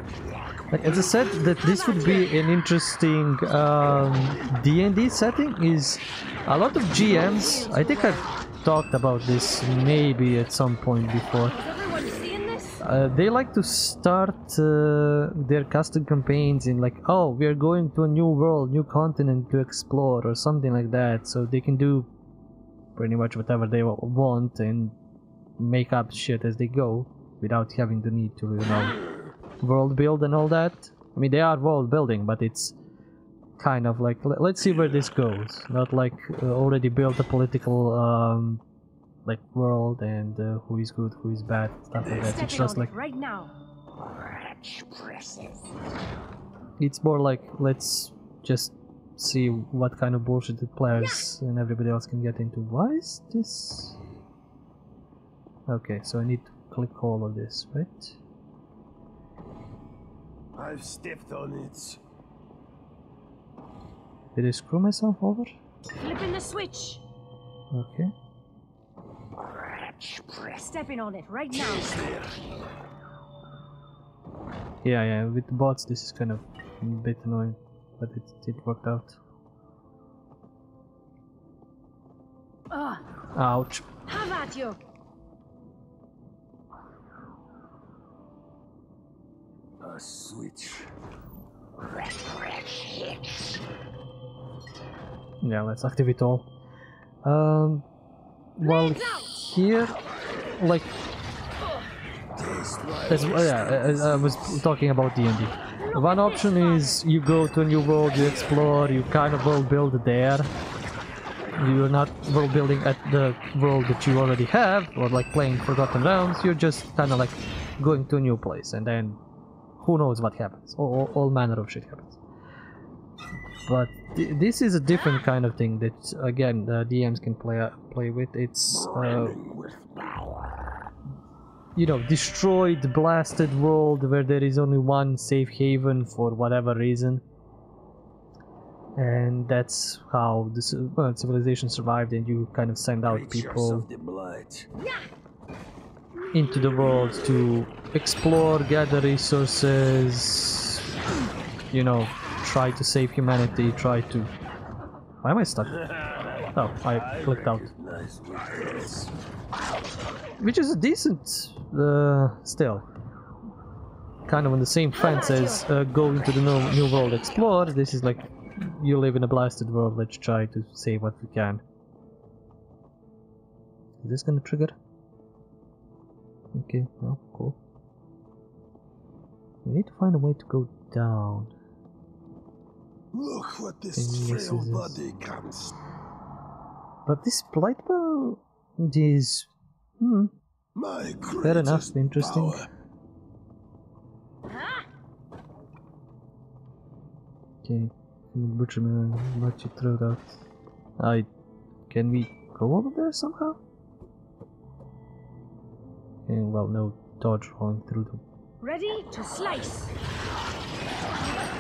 Like as I said, that this would be an interesting um, D&D setting. Is a lot of GMs. I think I've talked about this maybe at some point before. Is everyone seeing this? Uh, they like to start uh, their custom campaigns in like, oh, we are going to a new world, new continent to explore, or something like that. So they can do pretty much whatever they want and make up shit as they go without having the need to, you know, world build and all that. I mean, they are world building, but it's kind of like let's see where this goes. Not like uh, already built a political um, like world and uh, who is good, who is bad, stuff like that. It's just like right now. it's more like let's just see what kind of bullshit the players and everybody else can get into. Why is this? Okay, so I need to click all of this, right? I've stepped on it. Did I screw myself over? Flipping the switch. Okay. Stepping on it right now. Yeah, yeah, with the bots this is kind of a bit annoying, but it, it worked out. Ugh. Ouch. How about you. A switch. Yeah, let's activate all. Um, well, here, like, as, uh, yeah, as I was talking about D&D. One option is you go to a new world, you explore, you kind of world build there. You're not world building at the world that you already have, or like playing Forgotten Realms. You're just kind of like going to a new place, and then who knows what happens. All, all, all manner of shit happens. But th- this is a different kind of thing that again the DMs can play uh, play with. It's uh, you know destroyed, blasted world where there is only one safe haven for whatever reason, and that's how the well, civilization survived. And you kind of send out Creatures people of the blight. Into the world to explore, gather resources, you know, try to save humanity, try to... Why am I stuck? Oh, I clicked out. Which is a decent, uh, still. Kind of on the same fence as uh, going to the new, new world explore. This is like, you live in a blasted world, let's try to save what we can. Is this gonna trigger? Okay, well, cool. We need to find a way to go down. Look what this frail body can But this blight bow is hmm, My fair enough, interesting. power. Okay, butcher man, let you throw that. I can we go over there somehow? Okay, well, no dodge rolling through the. Ready to slice.